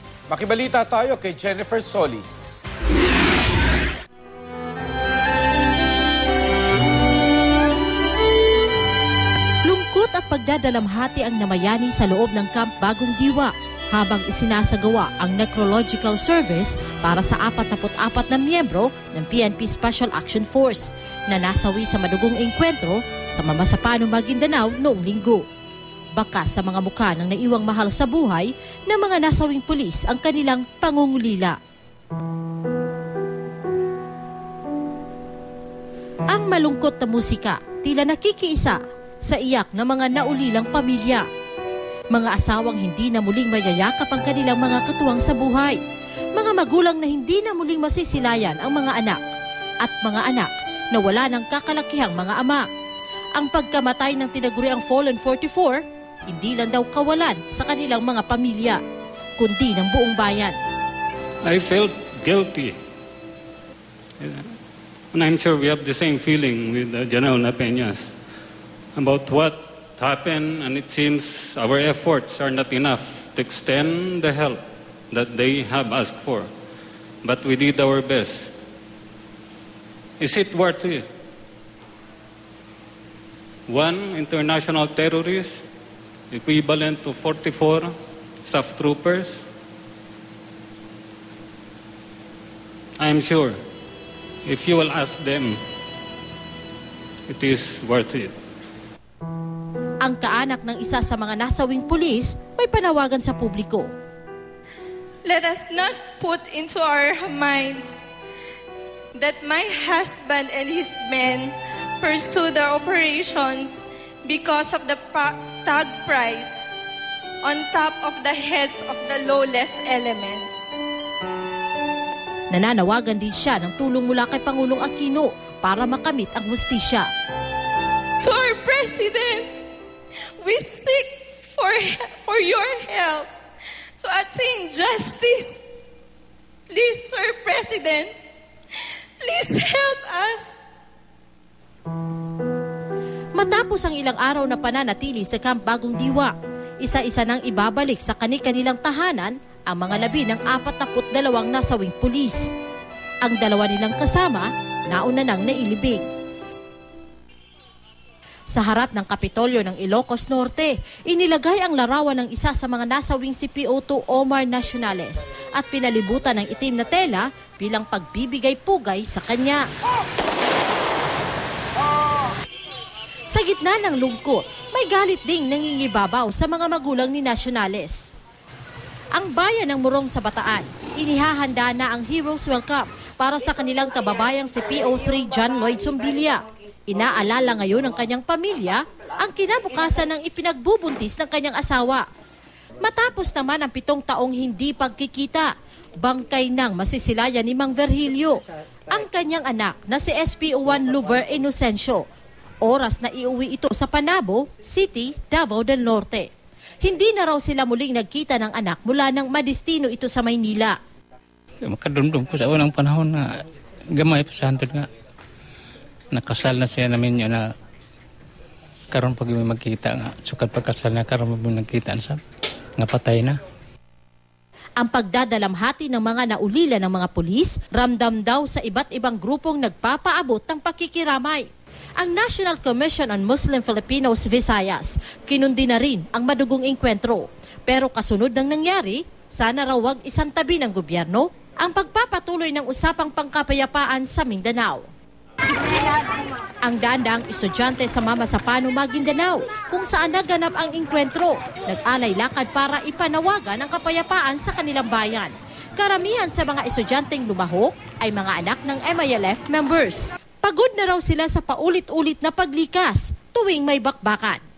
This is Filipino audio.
Makibalita tayo kay Jennifer Solis. Lungkot at pagdadalamhati ang namayani sa loob ng Camp Bagong Diwa habang isinasagawa ang necrological service para sa 44 na miyembro ng PNP Special Action Force na nasawi sa madugong engkwentro sa Mamasapano, Maguindanao noong linggo. Bakas sa mga mukha ng naiwang mahal sa buhay ng mga nasawing pulis ang kanilang pangungulila. Ang malungkot na musika tila nakikiisa sa iyak ng mga naulilang pamilya. Mga asawang hindi na muling mayayakap ang kanilang mga katuwang sa buhay. Mga magulang na hindi na muling masisilayan ang mga anak. At mga anak na wala ng kakalakihang mga ama. Ang pagkamatay ng tinaguriang Fallen 44, hindi lang daw kawalan sa kanilang mga pamilya, kundi ng buong bayan. I felt guilty. And I'm sure we have the same feeling with uh, Napeñas about what happened, and it seems our efforts are not enough to extend the help that they have asked for. But we did our best. Is it worth it? One international terrorist, equivalent to 44 staff troopers, I am sure if you will ask them, it is worth it. Ang kaanak ng isa sa mga nasawing pulis may panawagan sa publiko. Let us not put into our minds that my husband and his men pursue their operations because of the tag price on top of the heads of the lawless elements. Nananawagan din siya ng tulong mula kay Pangulong Aquino para makamit ang hustisya. To our President, we seek for, for your help to attain justice. Please, Sir President, please help us. Matapos ang ilang araw na pananatili sa Camp Bagong Diwa, isa-isa nang ibabalik sa kani-kanilang tahanan ang mga labi ng 42 nasawing pulis. Ang dalawa nilang kasama, nauna nang nailibing. Sa harap ng Kapitolyo ng Ilocos Norte, inilagay ang larawan ng isa sa mga nasawing si PO2 Omar Nacionales at pinalibutan ng itim na tela bilang pagbibigay pugay sa kanya. Sa gitna ng lungkot, may galit ding nangingibabaw sa mga magulang ni Nacionales. Ang bayan ng Murong sa Bataan, inihahanda na ang Heroes Welcome para sa kanilang kababayang si PO3 John Lloyd Sumbilia. Inaalala ngayon ng kanyang pamilya ang kinabukasan ng ipinagbubuntis ng kanyang asawa. Matapos naman ang pitong taong hindi pagkikita, bangkay nang masisilayan ni Mang Virgilio, ang kanyang anak na si SPO1 Luver Inocencio. Oras na iuwi ito sa Panabo City, Davao del Norte. Hindi na raw sila muling nagkita ng anak mula nang madistino ito sa Maynila. Makadumdum po sa unang panahon na gamay po sa hantod nga. Nakasal na siya namin yun na karon pag magkita nga. Sukat pagkasal na karon pag nagkita sa nga patay na. Ang pagdadalamhati ng mga naulila ng mga pulis, ramdam daw sa iba't ibang grupong nagpapaabot ng pakikiramay. Ang National Commission on Muslim Filipinos Visayas, kinundi na rin ang madugong engkwentro. Pero kasunod ng nangyari, sana raw wag isang tabi ng gobyerno ang pagpapatuloy ng usapang pangkapayapaan sa Mindanao. Ang dandang estudyante sa Mama Sapano, Maguindanao, kung saan naganap ang engkwentro, nag-alay lakad para ipanawagan ang kapayapaan sa kanilang bayan. Karamihan sa mga estudyanteng lumahok ay mga anak ng MILF members. Pagod na raw sila sa paulit-ulit na paglikas tuwing may bakbakan.